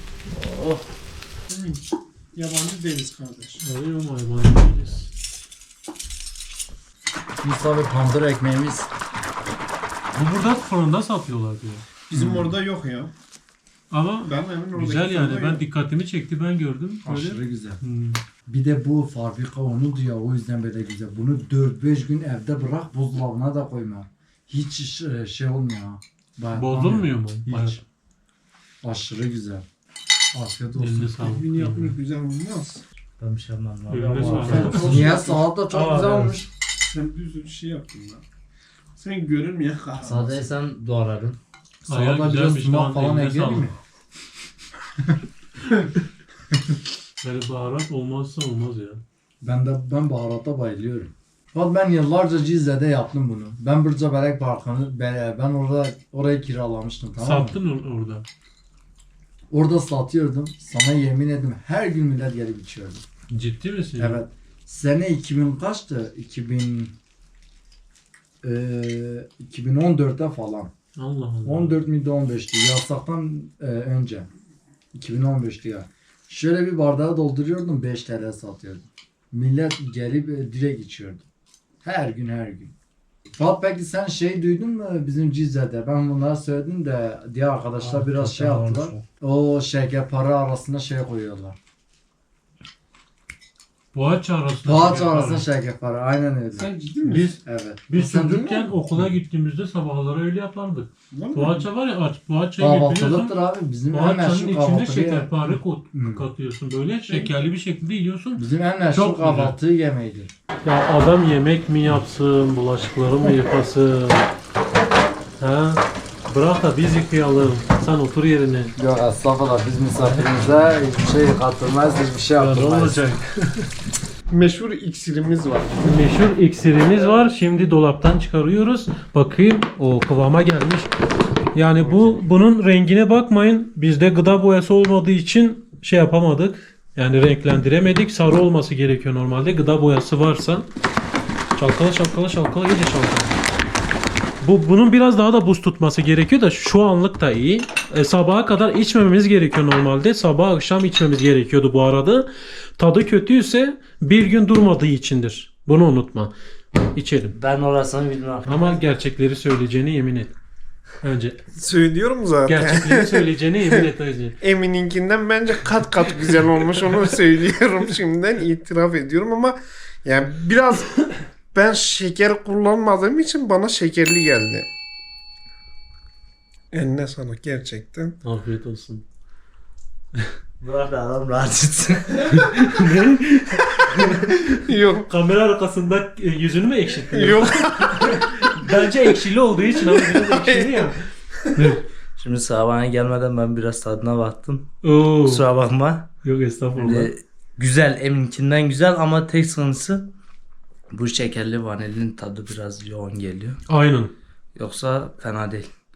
Yabancı deniz kardeş. Arıyorum hayvan değiliz. Biz tabii pandır ekmeğimiz. Bu burada fırında satıyorlar diyor. Bizim orada yok ya. Ama Ben emin oradaki güzel yani. Ben dikkatimi çekti ben gördüm. Böyle. Aşırı güzel. Hmm. Bir de bu fabrika onu diyor o yüzden böyle güzel. Bunu 4-5 gün evde bırak buzdolabına da koyma. Hiç şey, şey olmuyor. Bayatlamıyor. Bozulmuyor mu? Hiç. Aşırı güzel. Afiyet olsun. Emin yapmış güzel olmaz. Ben bir şey yapmam. Niye salat da çok Aa, güzel olmuş. Sen bir sürü şey yaptın lan. Sen görünmeye kalk. Sadece sen doğradın. Salata biraz sumak lan, falan ekleyelim mi? Böyle baharat olmazsa olmaz ya. Ben de ben baharata bayılıyorum. Bak ben yıllarca Cizre'de yaptım bunu. Ben Burca Belek Parkı'nı ben, ben orada orayı kiralamıştım tamam mı? Sattın or- orada. Orada satıyordum. Sana yemin ederim her gün millet gelip içiyordu. Ciddi misin? Evet. Sene 2000 kaçtı? 2000 eee 2014'te falan. Allah Allah. 14 miydi 15'ti. Yasaktan eee, önce. 2015'ti ya. Şöyle bir bardağı dolduruyordum 5 TL satıyordum. Millet gelip e, direkt içiyordu. Her gün her gün. Fuat peki sen şey duydun mu bizim Cizre'de? Ben bunları söyledim de diğer arkadaşlar Abi, biraz şey yaptılar. O şeker para arasına şey koyuyorlar. Poğaça arasında. Poğaça arasına şeker para aynen öyle. Sen ciddi misin? Biz Evet. biz Sen çocukken okula gittiğimizde sabahları öyle yapardık. Vallahi. Poğaça var ya aç poğaçayı Kahvaltılıktır getiriyorsun. abi. Bizim en Poğaçanın meşhur içinde kahvaltıyı şekerpare ko- Hı. katıyorsun. Böyle şekerli bir şekilde yiyorsun. Bizim en meşhur Çok güzel. kahvaltı yemeğidir. Ya adam yemek mi yapsın, bulaşıkları mı yıkasın? Ha? Bırak da biz yıkayalım. Sen otur yerine. Yok estağfurullah biz misafirimize hiçbir şey katılmaz, hiçbir şey Ya ne yaptırmayız. olacak? Meşhur iksirimiz var. Meşhur iksirimiz var. Şimdi dolaptan çıkarıyoruz. Bakayım o kıvama gelmiş. Yani bu bunun rengine bakmayın. Bizde gıda boyası olmadığı için şey yapamadık. Yani renklendiremedik. Sarı olması gerekiyor normalde. Gıda boyası varsa. Çalkala çalkala çalkala iyice çalkala. Bu bunun biraz daha da buz tutması gerekiyor da şu anlık da iyi. E, sabaha kadar içmememiz gerekiyor normalde. Sabah akşam içmemiz gerekiyordu bu arada. Tadı kötüyse bir gün durmadığı içindir. Bunu unutma. İçelim. Ben orasını bilmem. Ama gerçekleri söyleyeceğine yemin et. Önce Söylüyorum zaten. gerçekleri söyleyeceğine yemin et önce. Emin'inkinden bence kat kat güzel olmuş onu söylüyorum şimdiden itiraf ediyorum ama yani biraz ben şeker kullanmadığım için bana şekerli geldi. Eline sağlık gerçekten. Afiyet olsun. Bırak da adam rahat etsin. Yok Kamera arkasında e, yüzünü mü ekşittin? yok Bence ekşili olduğu için ama biraz ekşili ya. Şimdi sabahına gelmeden ben biraz tadına baktım. Oo. Kusura bakma. Yok estağfurullah. Ee, güzel eminkinden güzel ama tek sıkıntısı bu şekerli vanilin tadı biraz yoğun geliyor. Aynen. Yoksa fena değil.